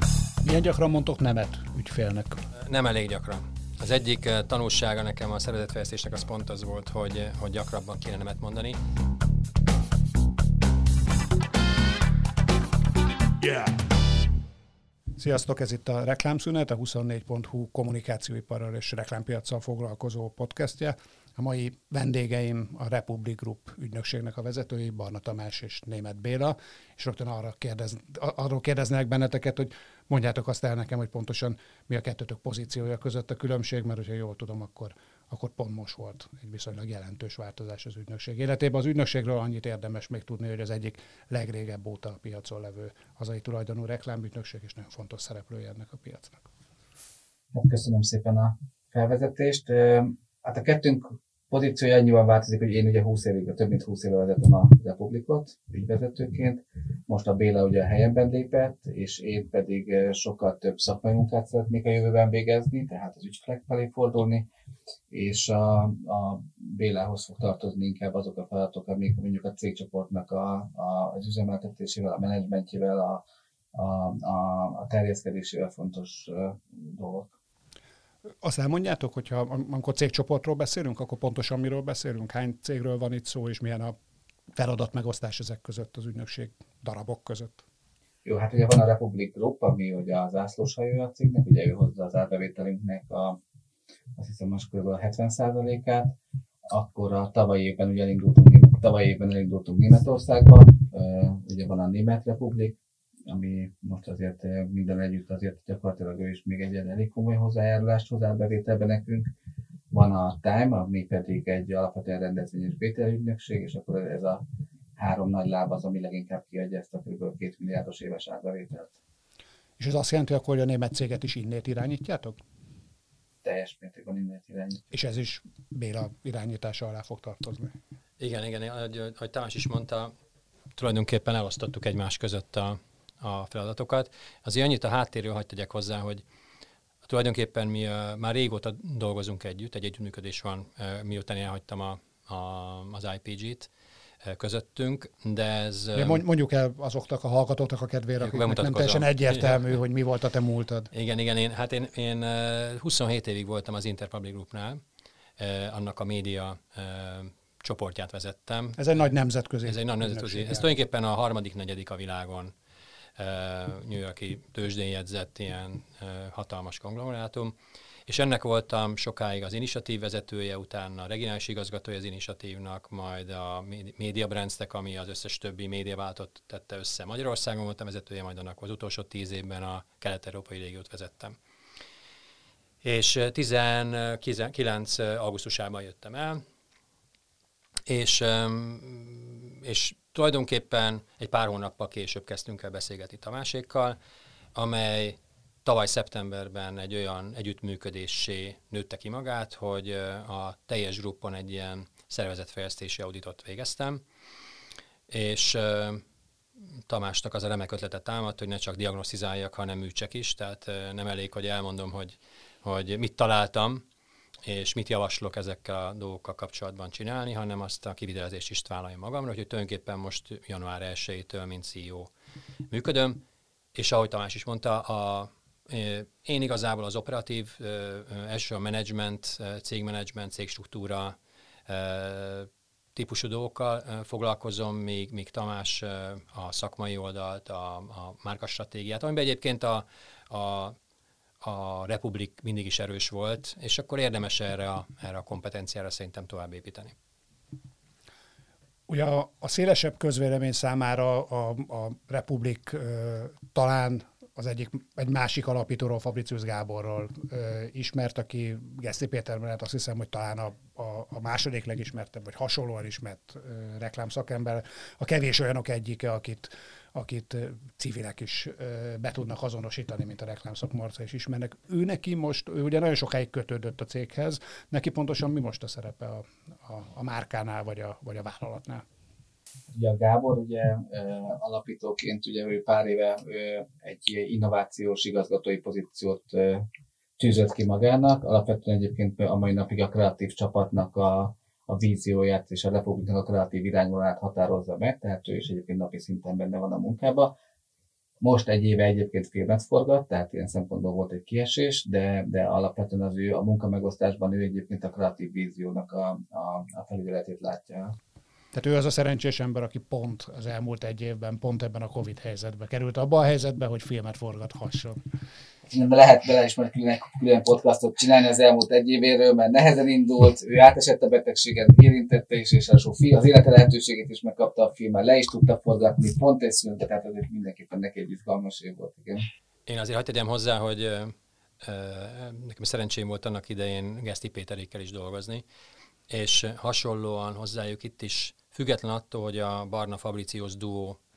Milyen gyakran mondtok nemet ügyfélnek? Nem elég gyakran. Az egyik eh, tanulsága nekem a szervezetfejlesztésnek az pont az volt, hogy, hogy gyakrabban kéne nemet mondani. Yeah. Sziasztok, ez itt a Reklámszünet, a 24.hu kommunikációiparral és reklámpiacsal foglalkozó podcastje. A mai vendégeim a Republic Group ügynökségnek a vezetői, Barna Tamás és Német Béla, és rögtön arra kérdez, arról kérdeznek benneteket, hogy mondjátok azt el nekem, hogy pontosan mi a kettőtök pozíciója között a különbség, mert hogyha jól tudom, akkor, akkor pont most volt egy viszonylag jelentős változás az ügynökség életében. Az ügynökségről annyit érdemes még tudni, hogy az egyik legrégebb óta a piacon levő hazai tulajdonú reklámügynökség, és nagyon fontos szereplője ennek a piacnak. Köszönöm szépen a felvezetést. Hát a kettőnk pozíciója annyiban változik, hogy én ugye 20 évig, több mint 20 éve vezetem a Republikot ügyvezetőként, most a Béla ugye a helyemben lépett, és én pedig sokkal több szakmai munkát szeretnék a jövőben végezni, tehát az ügyfelek felé fordulni, és a, a Bélához fog tartozni inkább azok a feladatok, amik mondjuk a cégcsoportnak a, a, az üzemeltetésével, a menedzsmentjével, a, a, a, a terjeszkedésével fontos dolgok. Azt elmondjátok, hogyha amikor cégcsoportról beszélünk, akkor pontosan miről beszélünk? Hány cégről van itt szó, és milyen a feladat megosztás ezek között, az ügynökség darabok között? Jó, hát ugye van a Republic Group, ami ugye az zászlós hajója a cégnek, ugye ő hozza az árbevételünknek a, azt hiszem most kb. a 70%-át, akkor a tavalyi évben ugye elindultunk, tavalyi évben elindultunk Németországba, ugye van a Német Republik, ami most azért eh, minden együtt azért gyakorlatilag ő is még egy elég komoly hozzájárulást hozzá bevételbe nekünk. Van a Time, ami pedig egy alapvetően rendezvényes bételügynökség, és akkor ez a három nagy láb az, ami leginkább kiadja ezt a kb. 2 milliárdos éves árbevételt. És ez azt jelenti akkor, hogy a német céget is innét irányítjátok? Teljes mértékben innét irányítjuk. És ez is Béla irányítása alá fog tartozni? Igen, igen, ahogy, ahogy Tamás is mondta, tulajdonképpen elosztottuk egymás között a, a feladatokat. Azért annyit a háttérről hagyd tegyek hozzá, hogy tulajdonképpen mi uh, már régóta dolgozunk együtt, egy együttműködés van, uh, miután elhagytam a, a, az IPG-t uh, közöttünk, de ez... De mondjuk el azoknak a hallgatóknak a kedvére, akiknek nem teljesen egyértelmű, igen. hogy mi volt a te múltad. Igen, igen, én, hát én, én 27 évig voltam az Interpublic Groupnál, annak a média csoportját vezettem. Ez egy nagy nemzetközi. Ez egy nagy nemzetközi. Ez tulajdonképpen a harmadik, negyedik a világon New Yorki tőzsdén jegyzett ilyen hatalmas konglomerátum, és ennek voltam sokáig az initiatív vezetője, utána a regionális igazgatója az initiatívnak, majd a Media Brands-nek, ami az összes többi médiaváltot tette össze. Magyarországon voltam vezetője, majd annak az utolsó tíz évben a kelet-európai régiót vezettem. És 19 augusztusában jöttem el, és, és tulajdonképpen egy pár hónappal később kezdtünk el beszélgetni Tamásékkal, amely tavaly szeptemberben egy olyan együttműködésé nőtte ki magát, hogy a teljes gruppon egy ilyen szervezetfejlesztési auditot végeztem, és Tamásnak az a remek ötletet támadt, hogy ne csak diagnosztizáljak, hanem műtsek is, tehát nem elég, hogy elmondom, hogy, hogy mit találtam, és mit javaslok ezekkel a dolgokkal kapcsolatban csinálni, hanem azt a kivitelezést is vállaljam magamra, hogy tulajdonképpen most január 1-től, mint CEO működöm, és ahogy Tamás is mondta, a, én igazából az operatív, első a management, cégmenedzsment, cégstruktúra típusú dolgokkal foglalkozom, míg, míg Tamás a szakmai oldalt, a, a márkastratégiát, amiben egyébként a, a a Republik mindig is erős volt, és akkor érdemes erre a, erre a kompetenciára szerintem tovább építeni. Ugye a, a szélesebb közvélemény számára a, a Republik ö, talán az egyik, egy másik alapítóról, Fabricius Gáborról ö, ismert, aki Geszti Péter mellett azt hiszem, hogy talán a, a, a második legismertebb, vagy hasonlóan ismert ö, reklámszakember. A kevés olyanok egyike, akit akit civilek is be tudnak azonosítani, mint a reklámszakmarca is ismernek. Ő neki most, ő ugye nagyon sokáig kötődött a céghez, neki pontosan mi most a szerepe a, a, a márkánál, vagy a, vagy a vállalatnál? Ugye a Gábor ugye alapítóként ugye ő pár éve egy innovációs igazgatói pozíciót tűzött ki magának. Alapvetően egyébként a mai napig a kreatív csapatnak a, a vízióját és a Republiknak a kreatív irányvonalát határozza meg, tehát ő is egyébként napi szinten benne van a munkában. Most egy éve egyébként filmet forgat, tehát ilyen szempontból volt egy kiesés, de, de alapvetően az ő a munkamegosztásban ő egyébként a kreatív víziónak a, a, a felügyeletét látja. Tehát ő az a szerencsés ember, aki pont az elmúlt egy évben, pont ebben a Covid helyzetbe került abba a helyzetbe, hogy filmet forgathasson. Lehet bele is majd külön, külön podcastot csinálni az elmúlt egy évéről, mert nehezen indult, ő átesett a betegséget, érintette is, és az élete lehetőségét is megkapta a filmmel, le is tudta forgatni, pont egy szüntet, tehát azért mindenképpen neki egy izgalmas év volt, igen. Én azért hagyd tegyem hozzá, hogy nekem szerencsém volt annak idején Geszti Péterékkel is dolgozni, és hasonlóan hozzájuk itt is Független attól, hogy a Barna Fabricius duó